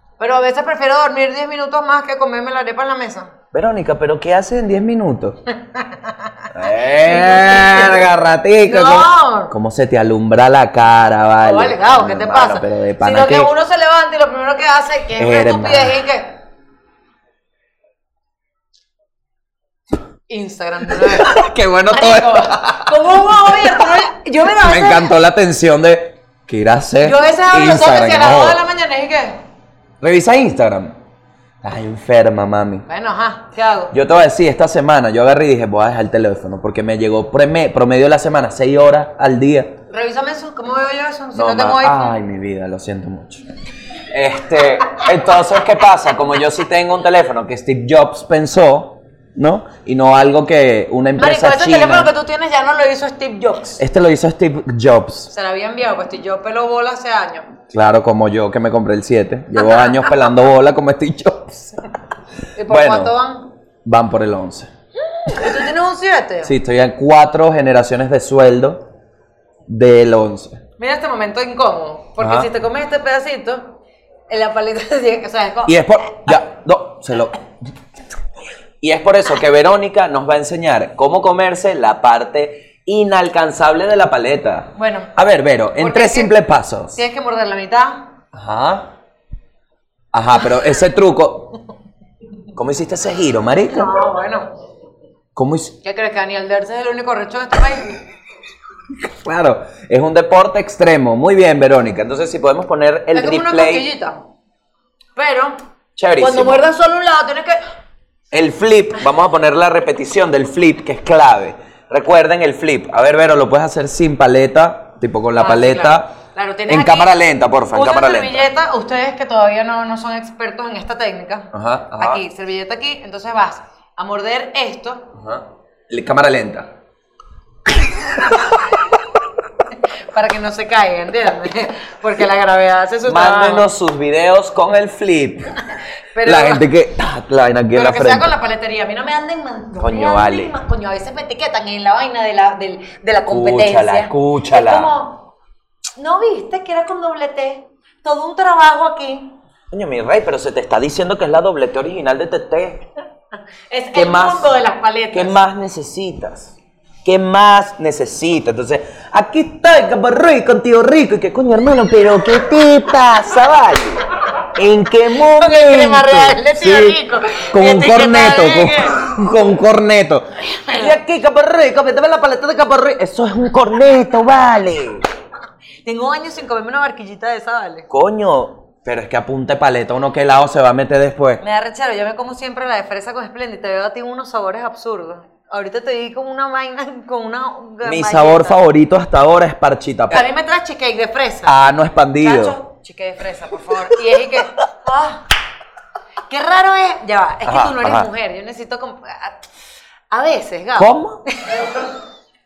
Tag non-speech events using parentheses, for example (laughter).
Pero a veces prefiero dormir 10 minutos más que comerme la arepa en la mesa. Verónica, ¿pero qué haces en 10 (laughs) minutos? ¡Verga, ratica! No. ¿cómo, cómo se te alumbra la cara, vale? No vale, Gabo, ¿qué No, te hermano, pasa? Pero de pana Sino que que- uno se levanta y lo primero que hace que es una Hermano. estupidez y que. Instagram de una vez. (laughs) ¡Qué bueno todo Marico, esto! Con un ojo abierto. ¿no? Yo me Me encantó la atención de... ¿Qué irá a hacer? Yo a veces abro los ojos y a Instagram, las ojo. 2 de la mañana y que. Revisa Instagram. Estás enferma, mami. Bueno, ajá, ¿qué hago? Yo te voy a decir, esta semana yo agarré y dije, voy a dejar el teléfono porque me llegó preme- promedio de la semana, 6 horas al día. Revísame eso, ¿cómo veo yo eso? Si No, ma- no, ah, tengo iPhone. Ay, mi vida, lo siento mucho. Este, entonces, ¿qué pasa? Como yo sí tengo un teléfono que Steve Jobs pensó, ¿no? Y no algo que una Marico, empresa ese china... teléfono que tú tienes ya no lo hizo Steve Jobs. Este lo hizo Steve Jobs. Se la había enviado, pues Steve Jobs peló bola hace años. Claro, como yo que me compré el 7. (laughs) Llevo años pelando bola como Steve Jobs. ¿Y por Bueno. cuánto van? Van por el 11. ¿Y tú tienes un 7? Sí, estoy en cuatro generaciones de sueldo del 11. Mira este momento incómodo, porque Ajá. si te comes este pedacito, en la paleta (laughs) se llega, o sea, es como... Y es por. Ya, no, se lo. Y es por eso que Verónica nos va a enseñar cómo comerse la parte inalcanzable de la paleta. Bueno. A ver, Vero, en Porque tres es que- simples pasos. Tienes que morder la mitad. Ajá. Ajá, pero ese truco. ¿Cómo hiciste ese giro, marica? No, Ah, bueno. ¿Cómo hici- ¿Qué crees que Daniel Derce es el único recho de este país? Claro, es un deporte extremo. Muy bien, Verónica. Entonces, si podemos poner el es como una replay. cosquillita. Pero, Chéverísimo. cuando muerdas solo un lado, tienes que... El flip, vamos a poner la repetición del flip, que es clave. Recuerden el flip. A ver, Vero, lo puedes hacer sin paleta, tipo con la Ah, sí, paleta. claro. Claro, tienes en aquí- cámara lenta, porfa, en Usa cámara lenta. servilleta, ustedes que todavía no, no son expertos en esta técnica. Ajá, ajá. Aquí, servilleta aquí, entonces vas a morder esto. Ajá. Le- Cámara lenta. Para que no se caiga, ¿entiendes? (laughs) Porque la gravedad hace su trabajo. Mándenos sus videos con el (laughs) flip. Pero- la gente que. ah, La vaina aquí en Pero la que frente. sea con la paletería. A mí no me anden man- no Coño, me anden vale. man- Coño, a veces me etiquetan en la vaina de la, del- de la Escúchala, competencia. escúchala. Es como, ¿no viste que era con doble T? Todo un trabajo aquí. Coño, mi rey, pero se te está diciendo que es la doble T original de TT. Es ¿Qué el más? mundo de las paletas. ¿Qué más necesitas? ¿Qué más necesitas? Entonces, aquí está el camarrey con tío rico. Y que coño, hermano, pero ¿qué te pasa, vale? ¿En (laughs) qué momento? Con el crema real de Tío Rico. Con un Etiqueta corneto, de- con, (laughs) con un corneto. Y aquí, camarrey, dame la paleta de camarrey. Eso es un corneto, vale. Tengo años sin comerme una barquillita de ¿eh? esa, vale. Coño, pero es que apunte paleta, uno que lado se va a meter después. Me da rechero, yo me como siempre la de fresa con Splendid. Te veo a ti unos sabores absurdos. Ahorita te vi con una vaina, (laughs) con una. Mi galleta. sabor favorito hasta ahora es parchita. A mí me traes cheesecake de fresa. Ah, no expandido. Chacho, chique de fresa, por favor. Y es y que, ah, qué raro es. Ya va, es que Ajá, tú no eres ajá. mujer. Yo necesito. comp- A, a veces, Gabo. ¿Cómo?